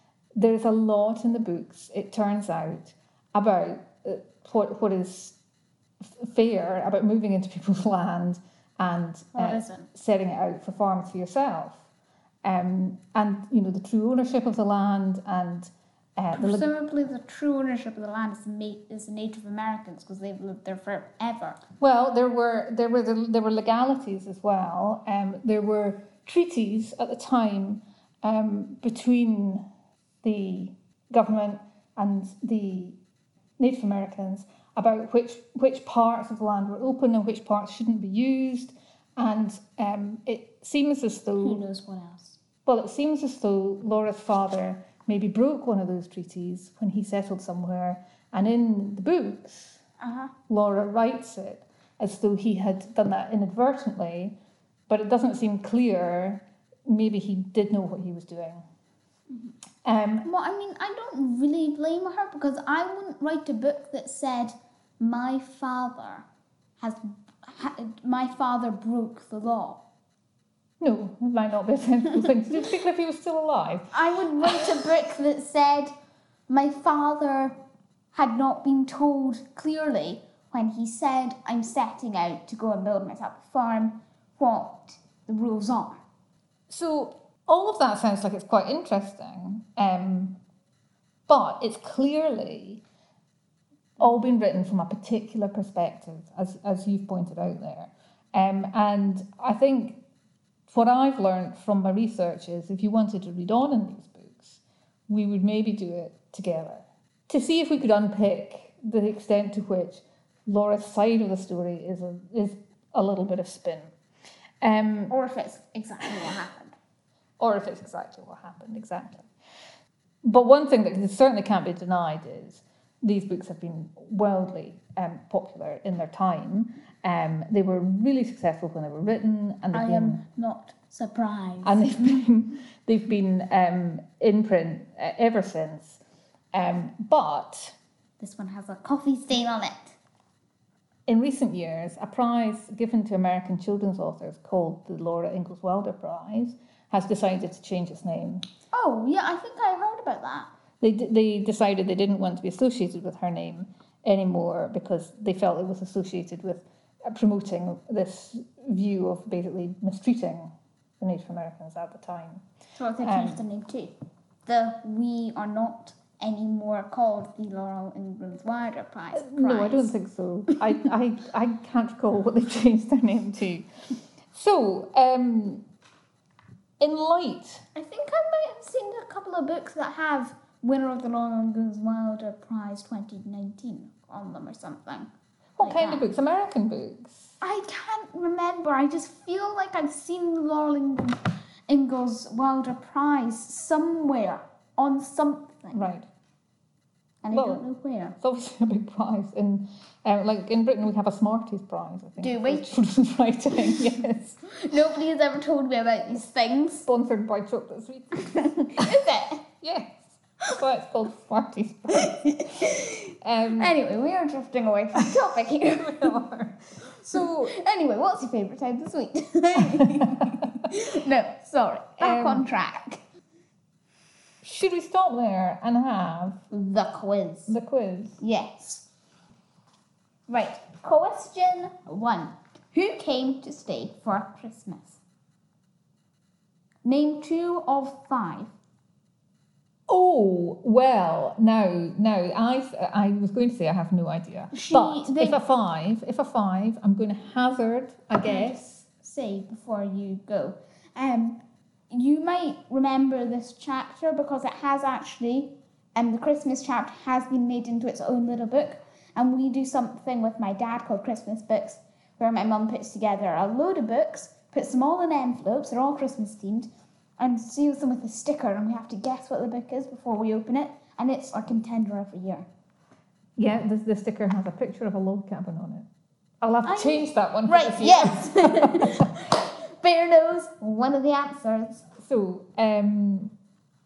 There's a lot in the books, it turns out, about uh, what, what is fair about moving into people's land and uh, setting it out for farms for yourself. Um, and, you know, the true ownership of the land and uh, the Presumably, the true ownership of the land is ma- is the Native Americans because they've lived there forever. Well, there were there were the, there were legalities as well. Um, there were treaties at the time um, between the government and the Native Americans about which which parts of the land were open and which parts shouldn't be used. And um, it seems as though Who knows what else? well, it seems as though Laura's father maybe broke one of those treaties when he settled somewhere. And in the books, Uh huh. Laura writes it as though he had done that inadvertently, but it doesn't seem clear. Maybe he did know what he was doing. Um, Well, I mean, I don't really blame her because I wouldn't write a book that said my father has ha, my father broke the law. No, it might not be a sensible thing to do, particularly if he was still alive. I would write a book that said my father had not been told clearly when he said I'm setting out to go and build myself a farm what the rules are. So all of that sounds like it's quite interesting, um, but it's clearly all been written from a particular perspective, as as you've pointed out there. Um, and I think what I've learned from my research is if you wanted to read on in these books, we would maybe do it together to see if we could unpick the extent to which Laura's side of the story is a, is a little bit of spin. Um, Or if it's exactly what happened. or if it's exactly what happened, exactly. But one thing that certainly can't be denied is these books have been wildly um, popular in their time. Um, they were really successful when they were written, and I been am not surprised. and they've been they've been um, in print uh, ever since. Um, but This one has a coffee stain on it. in recent years, a prize given to American children's authors called the Laura Ingalls Wilder Prize has decided to change its name Oh, yeah, I think I heard about that. They, they decided they didn't want to be associated with her name anymore because they felt it was associated with uh, promoting this view of basically mistreating the Native Americans at the time. So they Um, changed the name too. The we are not anymore called the Laurel Ingalls Wilder Prize. No, I don't think so. I, I, I can't recall what they changed their name to. So, um, in light, I think I might have seen a couple of books that have winner of the Laurel Ingalls Wilder Prize 2019 on them or something. what Like kind that. of books? American books? I can't remember. I just feel like I've seen the Laurel Ing- Ingalls Wilder Prize somewhere on something, Right. and Well, I don't know where. It's obviously a big prize. In, um, like in Britain, we have a Smarties prize, I think. Do we? Children's writing, yes. Nobody has ever told me about these things. Sponsored by Chocolate Sweet. Is it? Yes. That's why it's called Smarties. Um, Anyway, we are drifting away from the topic here. So, anyway, what's your favourite time of week? no, sorry. Back Um, on track. should we stop there and have The quiz. the quiz? Yes. Right. Question one. Who came to stay for Christmas? Name two of five. Oh well, no, no. I I was going to say I have no idea. She- but they- if a five, if a five, I'm going to hazard a guess. Say before you go. Um, you might remember this chapter because it has actually, um, the Christmas chapter has been made into its own little book, and we do something with my dad called Christmas books, where my mum puts together a load of books, puts them all in envelopes, they're all Christmas themed, and seals them with a sticker, and we have to guess what the book is before we open it, and it's our contender every year. Yeah, the, the sticker has a picture of a log cabin on it. I'll have to I- change that one. for Right, yes! Bear knows one of the answers. So, um,